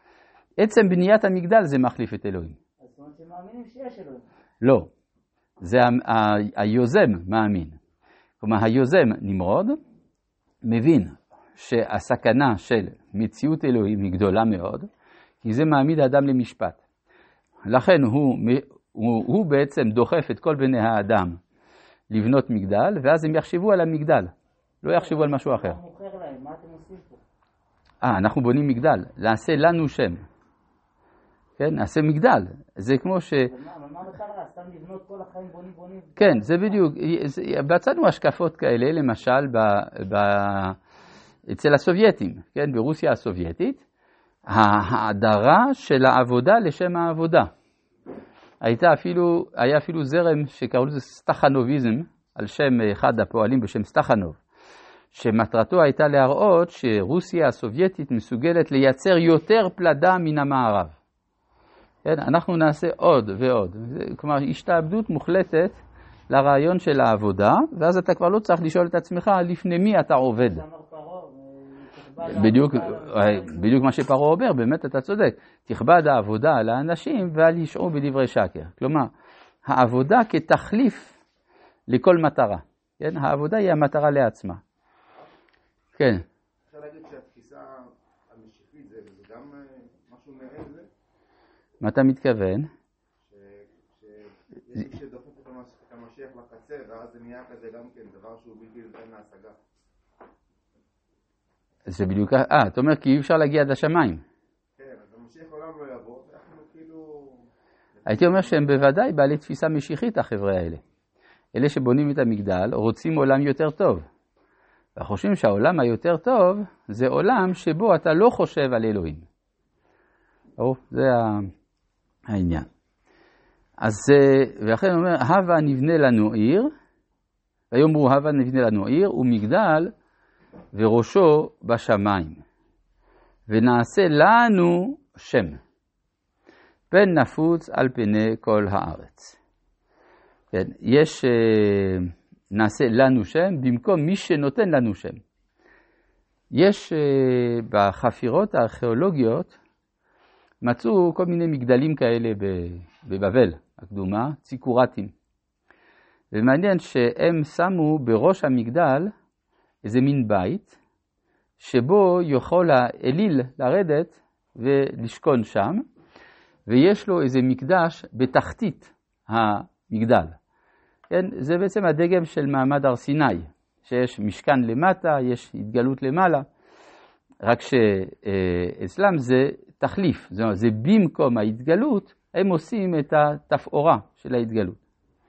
עצם בניית המגדל זה מחליף את אלוהים. לא, זה היוזם מאמין. כלומר, היוזם נמרוד מבין שהסכנה של מציאות אלוהים היא גדולה מאוד, כי זה מעמיד האדם למשפט. לכן הוא, הוא, הוא בעצם דוחף את כל בני האדם לבנות מגדל, ואז הם יחשבו על המגדל, לא יחשבו על משהו אחר. אה, אנחנו בונים מגדל, נעשה לנו שם. כן, נעשה מגדל. זה כמו ש... אבל מה המטרה? סתם לבנות כל החיים בונים בונים? כן, זה בדיוק. מצאנו השקפות כאלה, למשל, ב... אצל הסובייטים, כן, ברוסיה הסובייטית, ההאדרה של העבודה לשם העבודה. הייתה אפילו, היה אפילו זרם שקראו לזה סטחנוביזם, על שם אחד הפועלים בשם סטחנוב, שמטרתו הייתה להראות שרוסיה הסובייטית מסוגלת לייצר יותר פלדה מן המערב. כן, אנחנו נעשה עוד ועוד. כלומר, השתעבדות מוחלטת לרעיון של העבודה, ואז אתה כבר לא צריך לשאול את עצמך לפני מי אתה עובד. בדיוק, בדיוק מה שפרעה אומר, באמת אתה צודק. תכבד העבודה על האנשים ואל ישעו בדברי שקר. כלומר, העבודה כתחליף לכל מטרה. כן? העבודה היא המטרה לעצמה. כן. אפשר להגיד שהתפיסה המשיחית זה גם אה, משהו מעין זה? מה אתה מתכוון? שיש מי שדוחף את המשיח לקצה, ואז זה נהיה כזה גם כן דבר שהוא בלתי ניתן להשגה. זה בדיוק, אה, אתה אומר כי אי אפשר להגיע עד לשמיים. כן, אז המשיח עולם לא יבוא, כאילו... הייתי אומר שהם בוודאי בעלי תפיסה משיחית, החבר'ה האלה. אלה שבונים את המגדל רוצים עולם יותר טוב. וחושבים שהעולם היותר טוב זה עולם שבו אתה לא חושב על אלוהים. ברור? זה העניין. אז, ולכן הוא אומר, הווה נבנה לנו עיר, ויאמרו הווה נבנה לנו עיר, ומגדל וראשו בשמיים. ונעשה לנו שם, פן נפוץ על פני כל הארץ. כן, יש, נעשה לנו שם במקום מי שנותן לנו שם. יש בחפירות הארכיאולוגיות, מצאו כל מיני מגדלים כאלה בבבל הקדומה, ציקורטים. ומעניין שהם שמו בראש המגדל איזה מין בית, שבו יכול האליל לרדת ולשכון שם, ויש לו איזה מקדש בתחתית המגדל. כן, זה בעצם הדגם של מעמד הר סיני, שיש משכן למטה, יש התגלות למעלה, רק שאצלם זה תחליף, זאת אומרת, זה במקום ההתגלות, הם עושים את התפאורה של ההתגלות.